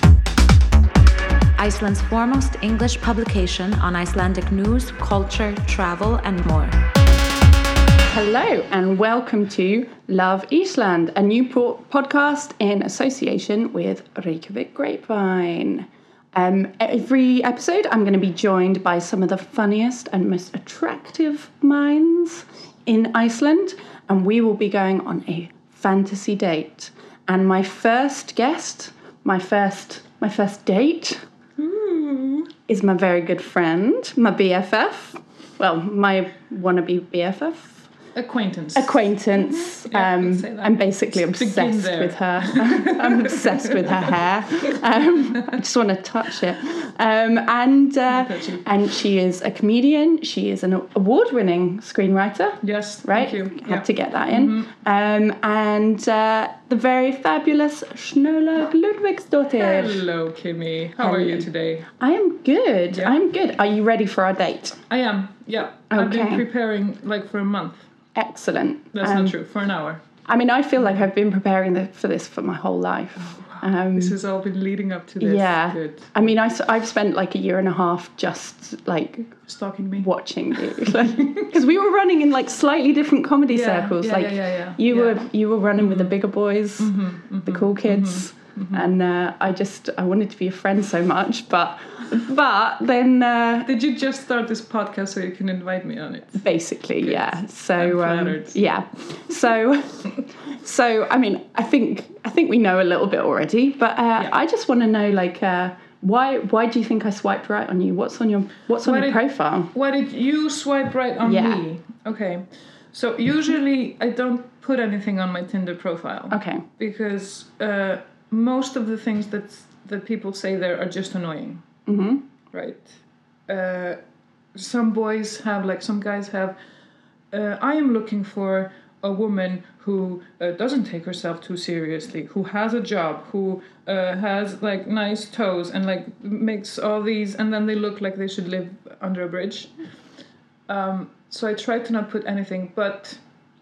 Iceland's foremost English publication on Icelandic news, culture, travel, and more. Hello and welcome to Love Iceland, a new po- podcast in association with Reykjavik Grapevine. Um, every episode, I'm going to be joined by some of the funniest and most attractive minds in Iceland, and we will be going on a fantasy date. And my first guest, my first, my first date, is my very good friend, my BFF. Well, my wannabe BFF acquaintance. acquaintance. Yeah, um, I'd say that. I'm basically obsessed there. with her. I'm obsessed with her hair. Um, I just want to touch it. Um, and uh, you. and she is a comedian. She is an award-winning screenwriter. yes, Right, Thank you. Mm-hmm. had to get that in. Um, and uh, the very fabulous Snolaug Ludwigsdottir. Hello, Kimmy. How are you today? I am good. Yeah. I'm good. Are you ready for our date? I am. Yeah, I've Okay. been preparing like for a month. Excellent. That's Um, not true. For an hour. I mean, I feel like I've been preparing the, for this for my whole life. Um, Oh, This has all been leading up to this. Yeah. Good. I mean, I, have spent like a year and a half just like Stalking me. watching you, because we were running in like slightly different comedy Yeah, circles. yeah, like yeah, yeah, yeah. you Yeah. Mm-hmm. were you were running with the bigger boys, the cool kids, and uh, I just I wanted to be a friend so much, but but then uh, Did you just start this podcast so you can invite me on it? basically yeah. So I'm um, flattered. yeah, so so I mean, I think I think we know a little bit already, but uh, I just want to know like. Uh, why, why do you think I swiped right on you? What's on your What's on Why your did- profile? Why did you swipe right on Yeah. me? Okay. So usually I don't put anything on my Tinder profile. Okay. because uh, most of the things that that people say there are just annoying, mm-hmm. right? Uh, some boys have like some guys have. Uh, I am looking for a woman who uh, doesn't take herself too seriously, who has a job, who uh, has like nice toes, and like makes all these, and then they look like they should live under a bridge. Um, so I try to not put anything, but